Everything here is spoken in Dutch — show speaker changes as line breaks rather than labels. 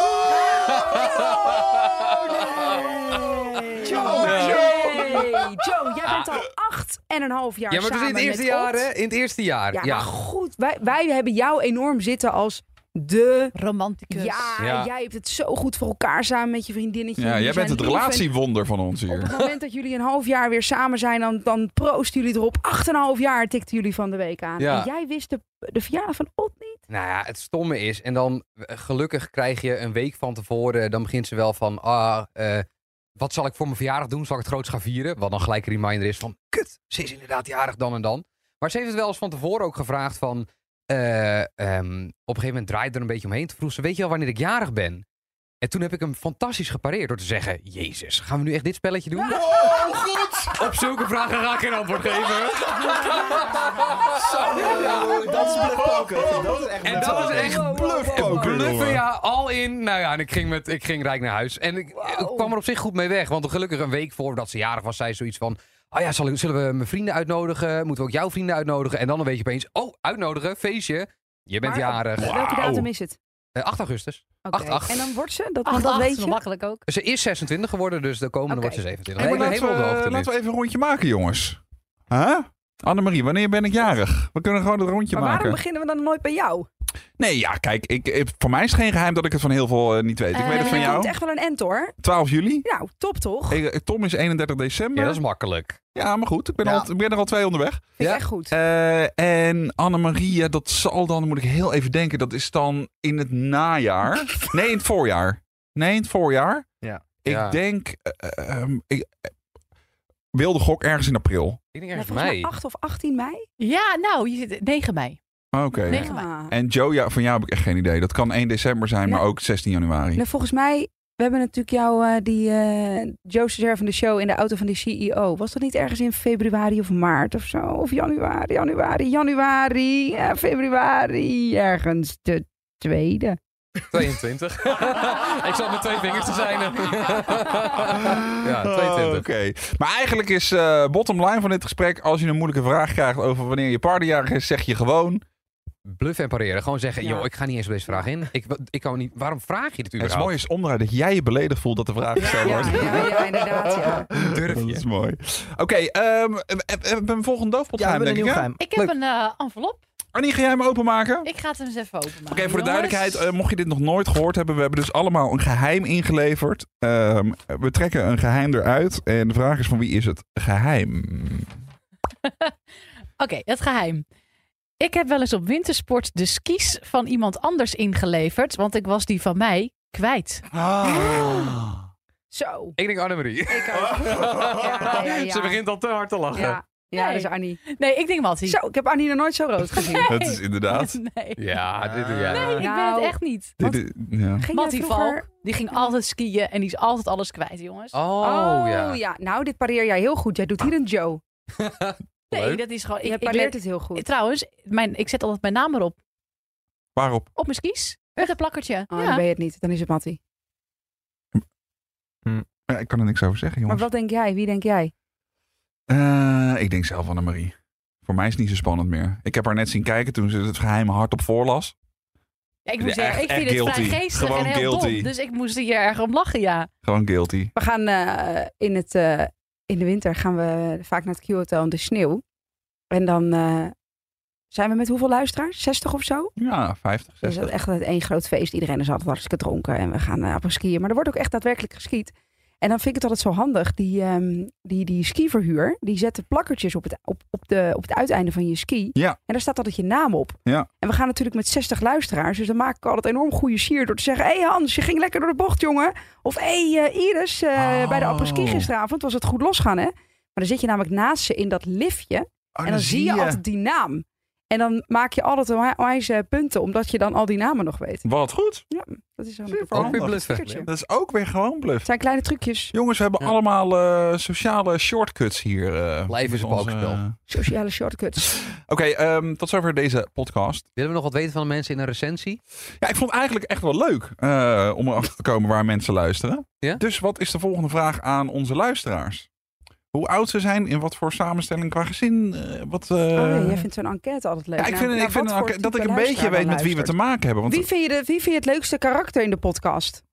Joe,
Ja.
nee. Joe, jij bent al acht en een half jaar
Ja, maar het is
samen
in het
met
eerste jaar,
Ot.
hè? In het eerste jaar.
Ja,
Ja,
maar goed. Wij, wij hebben jou enorm zitten als de...
Romanticus.
Ja,
Ja.
jij hebt het zo goed voor elkaar samen met je vriendinnetje.
Ja,
Jullie
jij
zijn
bent het
lief en
relatiewonder van ons
Op
hier.
het moment dat jullie een half jaar weer samen zijn, dan, dan proosten jullie erop. Acht en een half jaar tikten jullie van de week aan.
Ja.
En jij wist de, de verjaardag van Ot niet.
Nou ja, het stomme is, en dan eh, gelukkig krijg je een week van tevoren, dan begint ze wel van, ah, eh, wat zal ik voor mijn verjaardag doen? Zal ik het groot gaan vieren? Wat dan gelijk een reminder is van, kut, ze is inderdaad jarig dan en dan. Maar ze heeft het wel eens van tevoren ook gevraagd van, eh, ehm, op een gegeven moment draait er een beetje omheen. Toen vroeg ze, weet je wel wanneer ik jarig ben? En toen heb ik hem fantastisch gepareerd door te zeggen, jezus, gaan we nu echt dit spelletje doen?
Oh, goed!
Op zulke vragen ga ik geen antwoord geven.
Dat is bluffpoker. Dat is echt
En dat is echt
Bluffpoker,
Bluffen,
jongen.
ja, al in. Nou ja, en ik ging, met, ik ging rijk naar huis. En ik, ik kwam er op zich goed mee weg. Want gelukkig een week voordat ze jarig was, zei ze zoiets van... Oh ja, zal ik- zullen we mijn vrienden uitnodigen? Moeten we ook jouw vrienden uitnodigen? En dan een beetje opeens... Oh, uitnodigen, feestje. Je bent
Maar-
jarig.
Welke datum is het?
Eh, 8 augustus.
Oké.
Acht, acht.
En dan wordt ze, dat,
Ach,
want dat
dat
weet je.
makkelijk ook.
Ze is 26 geworden, dus de komende
Oké.
wordt ze 27.
Hey,
Nee,
maar
ik ben
laten,
helemaal op de
we,
hoogte nu.
laten we even een rondje maken, jongens. Huh? Annemarie, wanneer ben ik jarig? We kunnen gewoon een rondje
Maar waarom
maken.
beginnen we dan nooit bij jou?
Nee, ja, kijk, ik, ik- voor mij is het geen geheim dat ik het van heel veel eh, niet weet. Ik
Eh,
weet het
ja,
van
Er komt
jou.
echt wel een end hoor.
12 juli.
Nou, top toch? Vind
Ik- eh, Tom is 31 december.
Ja,
Ja,
dat is makkelijk.
maar goed, ik ben,
Ja.
al, ik ben er al twee onderweg.
ik
Ja.
echt goed.
Eh, en Annemarie, ja, dat zal dan, moet ik heel even denken, dat is dan in het najaar. Nee, in het voorjaar. Nee, in het voorjaar.
Ja.
Ik
Ja.
denk, eh, ehm, ik, eh, wilde gok ergens in april.
Ik denk
Nou,
ergens
volgens mij
mei.
8 of 18 mei.
Ja, nou, je zit- 9 mei.
Oké.
Nee,
Ah.
En Joe, ja, van jou heb ik echt geen idee. Dat kan 1 december zijn, maar
Nee.
ook 16 januari.
Nou, volgens mij, we hebben natuurlijk jou, eh, die eh Joe Cesar van de show in de auto van de CEO. Was dat niet ergens in februari of maart of zo? Of januari, januari, januari, eh, februari, ergens de tweede.
22. ik zat met twee vingers te zijn. ja, 22.
Oh, Oké. Maar eigenlijk is eh bottom line van dit gesprek... als je een moeilijke vraag krijgt over wanneer je partnerjarig is... zeg je gewoon...
Bluff en pareren. Gewoon zeggen,
Ja.
joh, ik ga niet eens op deze vraag in. Ik, ik kan niet, waarom vraag je dit
Het
überhaupt?
mooie is omdraaien dat jij je beledigd voelt dat de vraag gesteld
Ja,
wordt.
ja, ja, inderdaad. Ja.
Durf
Dat
je?
is mooi. Oké, ehm, we we hebben een volgende
Ja, we
doofpotgeheim,
hebben een
denk
nieuw
ik. hè?
geheim.
Ik heb
Leuk.
een eh, envelop.
Arnie, ga jij hem openmaken?
Ik ga het hem eens even openmaken.
Oké, voor de
jongens.
duidelijkheid, eh, mocht je dit nog nooit gehoord hebben, we hebben dus allemaal een geheim ingeleverd. Ehm, we trekken een geheim eruit en de vraag is van wie is het geheim?
Oké, het geheim. Ik heb wel eens op wintersport de skis van
Ah.
iemand anders ingeleverd, want ik was die van mij kwijt.
Zo.
Ik denk Annemarie.
Ik ook. Ja, ja, ja.
Ze begint al te hard te lachen.
Ja, ja
Nee.
dat is Annie.
Nee, ik denk Mattie.
Zo, ik heb Annie nog nooit zo rood gezien.
Dat is inderdaad.
Nee,
Ja, dit doe jij.
nee ik ben
Nou.
het echt niet.
Dit is- ja.
Ging jij
Mattie
vroeger-
Valk, die ging altijd skiën en die is altijd alles kwijt, jongens.
Oh,
Oh ja.
ja. Ah.
Nou, dit pareer jij heel goed. Jij doet hier een Joe.
nee,
leuk.
dat is gewoon...
Je
Ik, ik
pareert
let-
het heel goed.
Trouwens, mijn, ik zet altijd mijn naam erop.
Waarop?
Op mijn skis. Met een plakkertje.
Oh, dan
ja.
ben je het niet. Dan is het Mattie.
Ja, ik kan er niks over zeggen,
Maar
jongens.
wat denk jij? Wie denk jij?
Eh, ik denk zelf Annemarie. Voor mij is het niet zo spannend meer. Ik heb haar net zien kijken toen ze het geheime hart op voorlas.
Ja, ik moet
Echt-
zeggen, ik
echt
vind het vrij
guilty.
geestig
Gewoon
en heel
guilty.
dom. Dus ik moest hier erg om lachen, ja.
Gewoon guilty.
We gaan eh, in, het, eh, in de winter gaan we vaak naar het Q-hotel in de sneeuw. En dan eh, zijn we met hoeveel luisteraars? 60 of zo?
Ja, 50,
Dus
60.
dat is echt één groot feest. Iedereen is altijd hartstikke dronken en we gaan eh, op skiën. Maar er wordt ook echt daadwerkelijk geskiet. En dan vind ik het altijd zo handig. Die, ehm die, die skiverhuur, die zet de plakkertjes op het, op, op, de, op het uiteinde van je ski.
Ja.
En daar staat altijd je naam op.
Ja.
En we gaan natuurlijk met 60 luisteraars. Dus dan maak ik altijd enorm goede sier door te zeggen... Hé hey Hans, je ging lekker door de bocht, jongen. Of hé hey, eh, Iris, eh,
Oh.
bij de apperski gisteravond was het goed losgaan, hè? Maar dan zit je namelijk naast ze in dat liftje.
Oh,
En dan zie je altijd die naam. En dan maak je altijd een wij- wijze punten, omdat je dan al die namen nog weet.
Wat goed.
Dat is zo'n
Super
Ook weer
handig.
bluffen.
stickertje.
Dat is ook weer gewoon bluff.
Het zijn kleine trucjes.
Jongens, we hebben
Ja.
allemaal eh, sociale shortcuts hier. eh,
Lijf is
met
een
onze-
balkenspel.
Sociale shortcuts.
Oké, ehm, tot zover deze podcast.
Willen we nog wat weten van de mensen in een recensie?
Ja, ik vond het eigenlijk echt wel leuk eh, om erachter te komen waar mensen luisteren.
Ja?
Dus wat is de volgende vraag aan onze luisteraars? Hoe oud ze zijn, in wat voor samenstelling qua gezin? eh, wat, eh,
oh nee, jij vindt zo'n enquête altijd leuk.
ja, ik
Nou,
vind,
nou,
ik vind
wat
een-
voor
dat ik
type
een beetje
luisteraar
weet
dan
met wie we te
luistert.
maken hebben. Want,
Wie vind, je de, wie vind je het leukste karakter in de podcast?